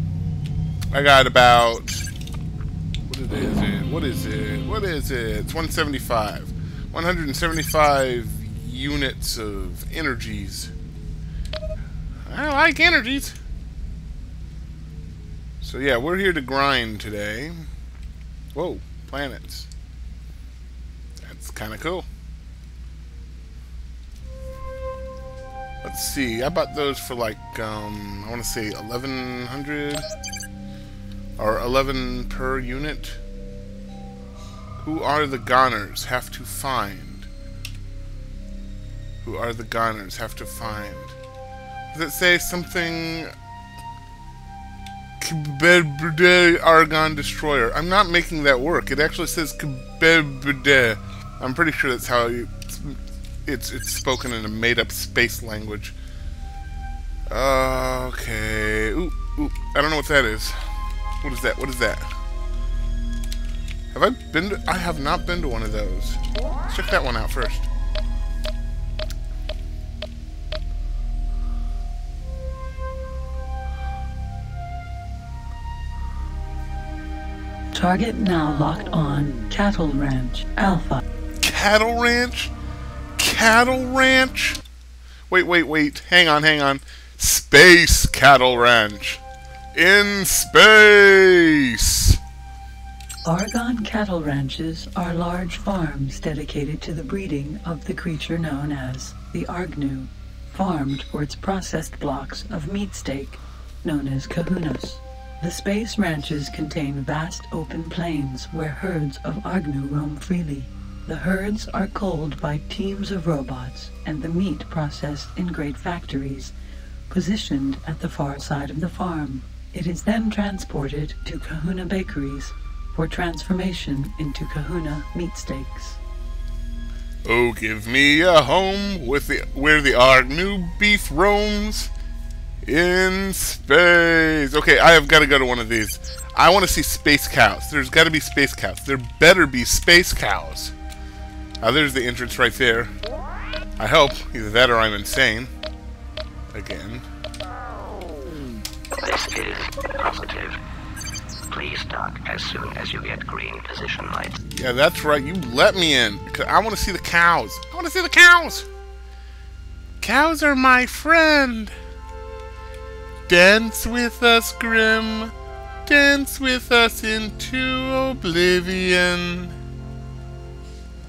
I got about... What is it? What is it? What is it? It's 175. 175 units of energies. I like energies. So yeah, we're here to grind today. Whoa, planets. That's kind of cool. Let's see. I bought those for like, um, I want to say 1100 or 11 per unit. Who are the goners? Have to find. Who are the goners? Have to find. Does it say something? Argon Destroyer. I'm not making that work. It actually says I'm pretty sure that's how you it's it's spoken in a made-up space language. Uh, okay. Ooh, ooh. I don't know what that is. What is that? What is that? Have I been to... I have not been to one of those. Let's check that one out first. Target now locked on Cattle Ranch Alpha. Cattle Ranch? Cattle ranch? Wait, wait, wait. Hang on, hang on. Space cattle ranch. In space! Argon cattle ranches are large farms dedicated to the breeding of the creature known as the Argnu, farmed for its processed blocks of meat steak, known as Cahoonas. The space ranches contain vast open plains where herds of Argnu roam freely. The herds are culled by teams of robots and the meat processed in great factories, positioned at the far side of the farm. It is then transported to Cahoona bakeries for transformation into Cahoona meat steaks. Oh, give me a home with the where the Argnu beef roams in space. Okay, I have got to go to one of these. I want to see space cows. There's got to be space cows. There better be space cows. Now there's the entrance right there. I hope. Either that or I'm insane. Again. This is positive. Please dock as soon as you get green position lights. Yeah, that's right. You let me in. Cause I want to see the cows. I want to see the cows. Cows are my friend. Dance with us, Grim. Dance with us into oblivion.